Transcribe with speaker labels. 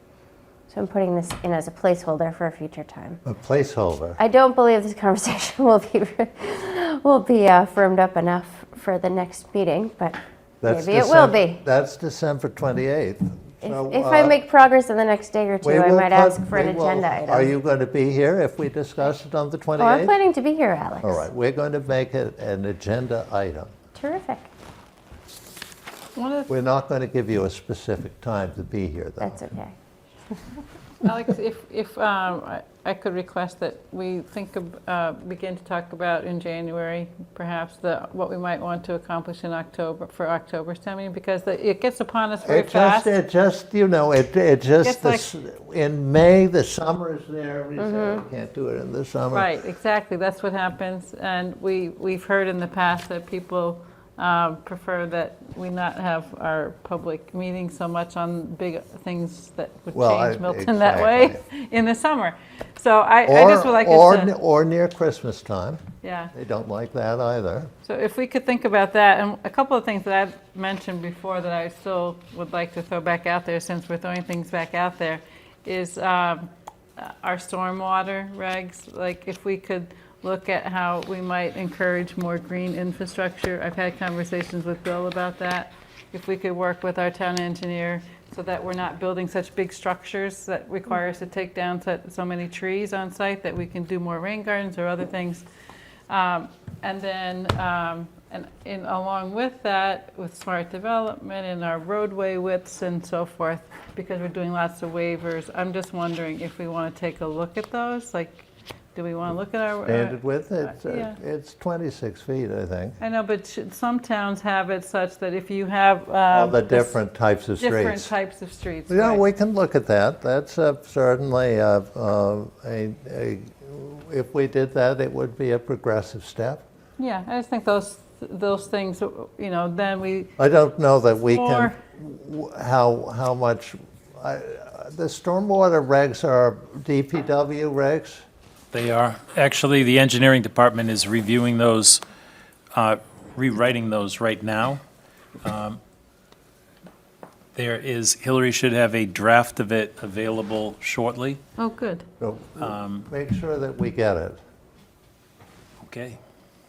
Speaker 1: So I'm putting this in as a placeholder for a future time.
Speaker 2: A placeholder.
Speaker 1: I don't believe this conversation will be will be uh, firmed up enough for the next meeting, but
Speaker 2: That's
Speaker 1: maybe it will
Speaker 2: Decem-
Speaker 1: be.
Speaker 2: That's December 28th.
Speaker 1: If,
Speaker 2: So,
Speaker 1: if I
Speaker 2: uh,
Speaker 1: make progress in the next day or two,
Speaker 2: we
Speaker 1: I
Speaker 2: will
Speaker 1: might
Speaker 2: put-
Speaker 1: ask for an
Speaker 2: we will-
Speaker 1: agenda item.
Speaker 2: Are you going to be here if we discuss it on the
Speaker 1: oh, I'm
Speaker 2: 28th?
Speaker 1: planning to be here, Alex.
Speaker 2: All right, we're going to make it an agenda item.
Speaker 1: Terrific.
Speaker 3: One of the,
Speaker 2: We're not going to give you a specific time to be here, though.
Speaker 1: That's okay.
Speaker 3: Alex, if, if um, I I could request that we think, of, uh, begin to talk about in January, perhaps the, what we might want to accomplish in October, for October's town meeting, because the- it gets upon us very
Speaker 2: It just,
Speaker 3: fast.
Speaker 2: it just, you know, it, it just,
Speaker 3: Just
Speaker 2: the
Speaker 3: like-
Speaker 2: s- in May, the summer is there, we
Speaker 1: Mm-hmm.
Speaker 2: say, we can't do it in the summer.
Speaker 3: Right, exactly, that's what happens, and we, we've heard in the past that people um, prefer that we not have our public meetings so much on big things that would
Speaker 2: Well, I-
Speaker 3: change Milton that way in the summer. So I, I
Speaker 2: Or-
Speaker 3: just would like
Speaker 2: Or,
Speaker 3: us
Speaker 2: n-
Speaker 3: to,
Speaker 2: or near Christmas time.
Speaker 3: yeah.
Speaker 2: They don't like that either.
Speaker 3: So if we could think about that, and a couple of things that I've mentioned before that I still would like to throw back out there, since we're throwing things back out there, is um, uh, our stormwater regs. Like, if we could look at how we might encourage more green infrastructure. I've had conversations with Bill about that. If we could work with our town engineer so that we're not building such big structures that require us to take down so- so many trees on site, that we can do more rain gardens or other things. Um, And then, um, and in, along with that, with smart development and our roadway widths and so forth, because we're doing lots of waivers, I'm just wondering if we want to take a look at those, like, do we want to look at our? uh,
Speaker 2: Standard width, it's, uh,
Speaker 3: yeah.
Speaker 2: it's 26 feet, I think.
Speaker 3: I know, but should- some towns have it such that if you have.
Speaker 2: All
Speaker 3: um,
Speaker 2: the
Speaker 3: this-
Speaker 2: different types of
Speaker 3: Different
Speaker 2: streets.
Speaker 3: types of streets,
Speaker 2: Yeah,
Speaker 3: right.
Speaker 2: we can look at that. That's uh, certainly, uh, uh, a- a- if we did that, it would be a progressive step.
Speaker 3: Yeah, I just think those, those things, you know, then we,
Speaker 2: I don't know that we can,
Speaker 3: Or-
Speaker 2: w- how, how much, I- the stormwater regs are DPW regs?
Speaker 4: They are. Actually, the engineering department is reviewing those, uh, rewriting those right now. Um, There is, Hillary should have a draft of it available shortly.
Speaker 3: oh, good.
Speaker 2: So Make sure that we get it.
Speaker 4: Okay.